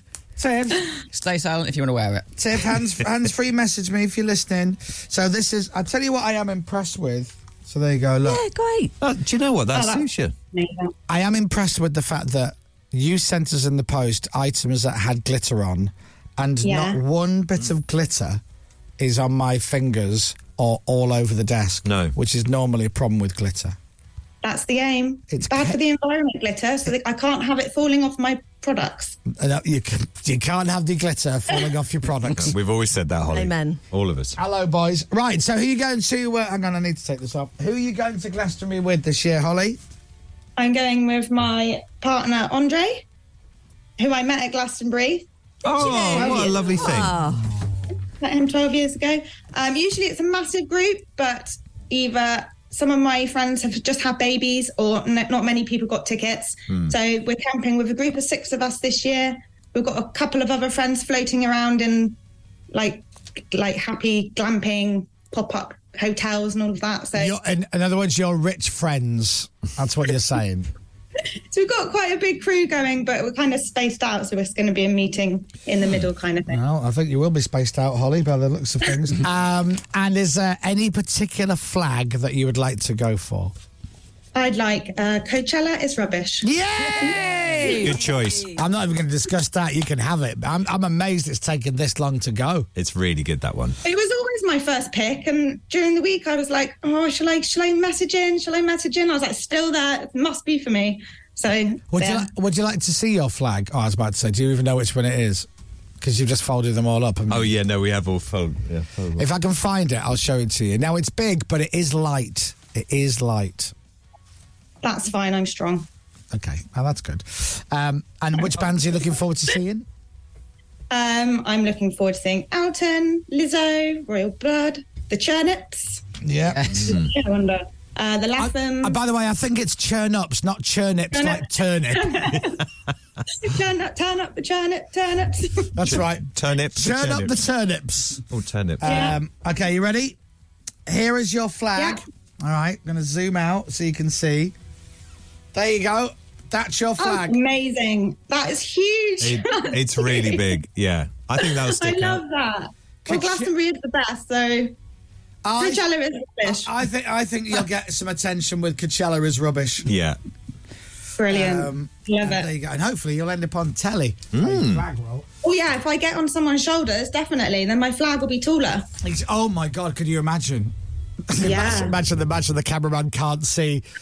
Tiff, Stay silent if you want to wear it. Tiff, hands hands free. Message me if you're listening. So this is. I tell you what, I am impressed with. So there you go. Look, Yeah, great. Oh, do you know what? That suits you. Amazing. I am impressed with the fact that you sent us in the post items that had glitter on, and Yeah. not one bit of glitter is on my fingers or all over the desk. No. which is normally a problem with glitter. That's the aim. It's It's bad pe- for the environment, glitter, so that I can't have it falling off my products. And that- you can, you can't have the glitter falling off your products. We've always said that, Holly. Amen. All of us. Hello, boys. Right, so who are you going to? Uh, hang on, I need to take this off. Who are you going to Glastonbury with this year, Holly? I'm going with my partner, Andre, who I met at Glastonbury. Oh, what a lovely thing. Ah, Met him 12 years ago. Um, usually it's a massive group, but either some of my friends have just had babies or n- not many people got tickets. Hmm. So we're camping with a group of six of us this year. We've got a couple of other friends floating around in like like happy glamping pop up hotels and all of that. So You're, in, in other words, your rich friends. That's what you're saying. So we've got quite a big crew going, but we're kind of spaced out, so it's going to be a meeting in the middle kind of thing. well, I think you will be spaced out, Holly, by the looks of things. um, and is there any particular flag that you would like to go for? I'd like uh, Coachella is rubbish. Yay! Good choice. I'm not even going to discuss that. You can have it. I'm, I'm amazed it's taken this long to go. It's really good, that one. It was always my first pick, and during the week I was like, "Oh, shall I? Shall I message in? Shall I message in?" I was like, "Still there? It must be for me." So Would there. you like, Would you like to see your flag? Oh, I was about to say, do you even know which one it is? Because you've just folded them all up. haven't you? Oh, yeah, no, we have all phone. Yeah, phone. If I can find it, I'll show it to you. Now it's big, but it is light. It is light. That's fine. I'm strong. Okay, well, that's good. Um, and which bands are you looking forward to seeing? Um, I'm looking forward to seeing Elton, Lizzo, Royal Blood, the Churnips. Yeah. I wonder. Uh, the Latham. And by the way, I think it's churn ups, not churnips, Churn like turnip. turn up, turn up, the Churnip, Turnips. That's right. Turnip. Churn up the turnips. Oh, turnip. Um, okay, you ready? Here is your flag. All right, I'm going to zoom out so you can see. There you go. That's your That's flag. amazing. That is huge. It- it's really big. Yeah. I think that'll I stick out. love that. Well, Could Glastonbury is the best, so I- Coachella is rubbish. I think I think you'll get some attention with Coachella is rubbish. Um, Yeah. Brilliant. Love and it. There you go. And hopefully you'll end up on telly. Flag roll. Oh yeah, if I get on someone's shoulders, definitely, then my flag will be taller. It's- oh my God! Could you imagine? imagine, Yeah. imagine the match where the cameraman can't see,